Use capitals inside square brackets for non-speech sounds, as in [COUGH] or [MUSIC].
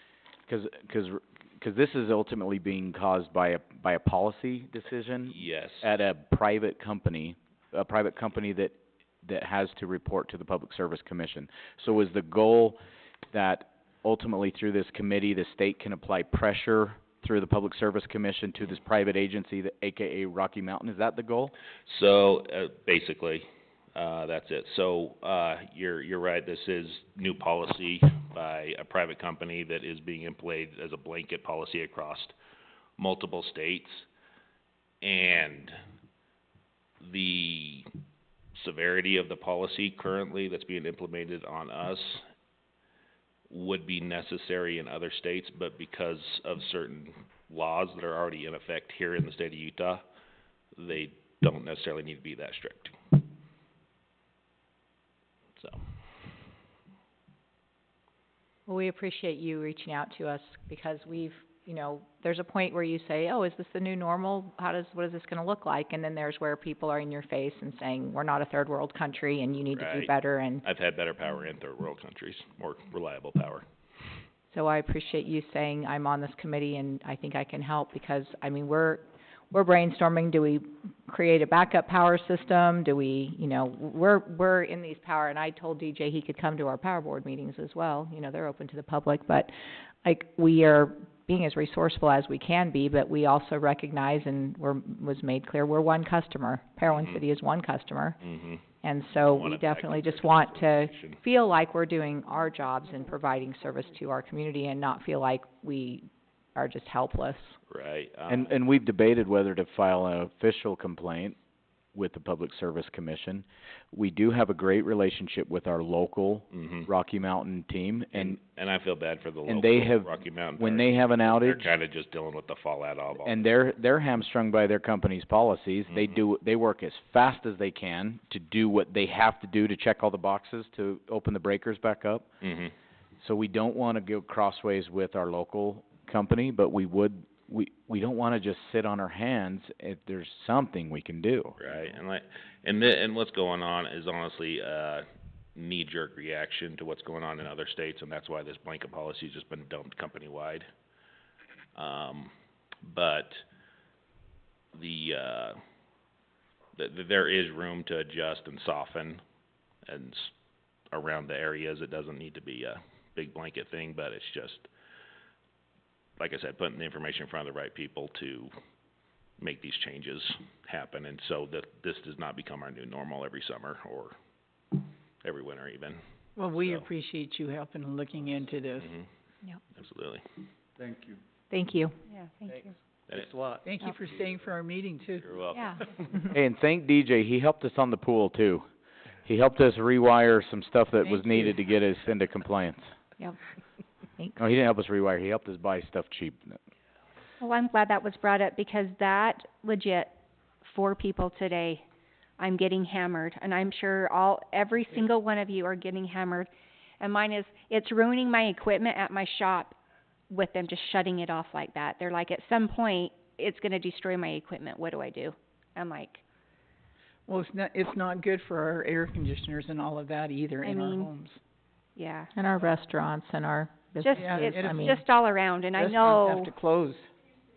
Because this is ultimately being caused by a by a policy decision Yes. at a private company, a private company that, that has to report to the Public Service Commission. So is the goal that ultimately through this committee, the state can apply pressure through the Public Service Commission to this private agency, the AKA Rocky Mountain, is that the goal? So, uh, basically, uh, that's it. So, uh, you're, you're right, this is new policy by a private company that is being employed as a blanket policy across multiple states. And the severity of the policy currently that's being implemented on us would be necessary in other states, but because of certain laws that are already in effect here in the state of Utah, they don't necessarily need to be that strict. So, Well, we appreciate you reaching out to us because we've, you know, there's a point where you say, oh, is this the new normal? How does, what is this gonna look like? And then there's where people are in your face and saying, we're not a third world country and you need to Right. do better and I've had better power in third world countries, more reliable power. so I appreciate you saying, I'm on this committee and I think I can help because, I mean, we're, we're brainstorming, do we create a backup power system? Do we, you know, we're, we're in these power, and I told DJ he could come to our power board meetings as well, you know, they're open to the public, but like, we are being as resourceful as we can be, but we also recognize and were, was made clear, we're one customer. Parowan Mhm. City is one customer, Mm-hmm. and so Wanna we back definitely up just your want to Solution. feel like we're doing our jobs and providing service to our community and not feel like we are just helpless. Right, uh, And, and we've debated whether to file an official complaint with the Public Service Commission. We do have a great relationship with our local mhm. Rocky Mountain team, and And, and I feel bad for the and they local have- Rocky Mountain when parents. they have an outage, They're kinda just dealing with the fallout of all. and they're they're hamstrung by their company's policies. They do they work as fast as they can to do what they have to do to check all the boxes to open the breakers back up. Mhm. So we don't want to go crossways with our local company, but we would we we don't want to just sit on our hands if there's something we can do. Right, and like, and the, and what's going on is honestly a knee-jerk reaction to what's going on in other states, and that's why this blanket policy's just been dumped company-wide. Um, but the, uh, th- th- there is room to adjust and soften and s- around the areas. It doesn't need to be a big blanket thing, but it's just, like I said, putting the information in front of the right people to make these changes happen, and so that this does not become our new normal every summer or every winter even. Well, we So- appreciate you helping and looking into this. Mhm. Yep. Absolutely. Thank you. And it- Thank you for staying for our meeting too. You're welcome. Hey, and thank DJ, he helped us on the pool too. He helped us rewire some stuff that was Thank you. needed to get us into compliance. Yep. Thanks. No, he didn't help us rewire, he helped us buy stuff cheap. Well, Oh, I'm glad that was brought up because that legit, four people today, I'm getting hammered and I'm sure all, every single one of you are getting hammered. And mine is, it's ruining my equipment at my shop with them just shutting it off like that. They're like, at some point, it's gonna destroy my equipment, what do I do? I'm like, [LAUGHS] Well, it's not, it's not good for our air conditioners and all of that either I in our mean, homes. yeah. And our restaurants and our Just, business, Yeah, it's it- I mean, just all around and I know. Restaurants have to close. [LAUGHS]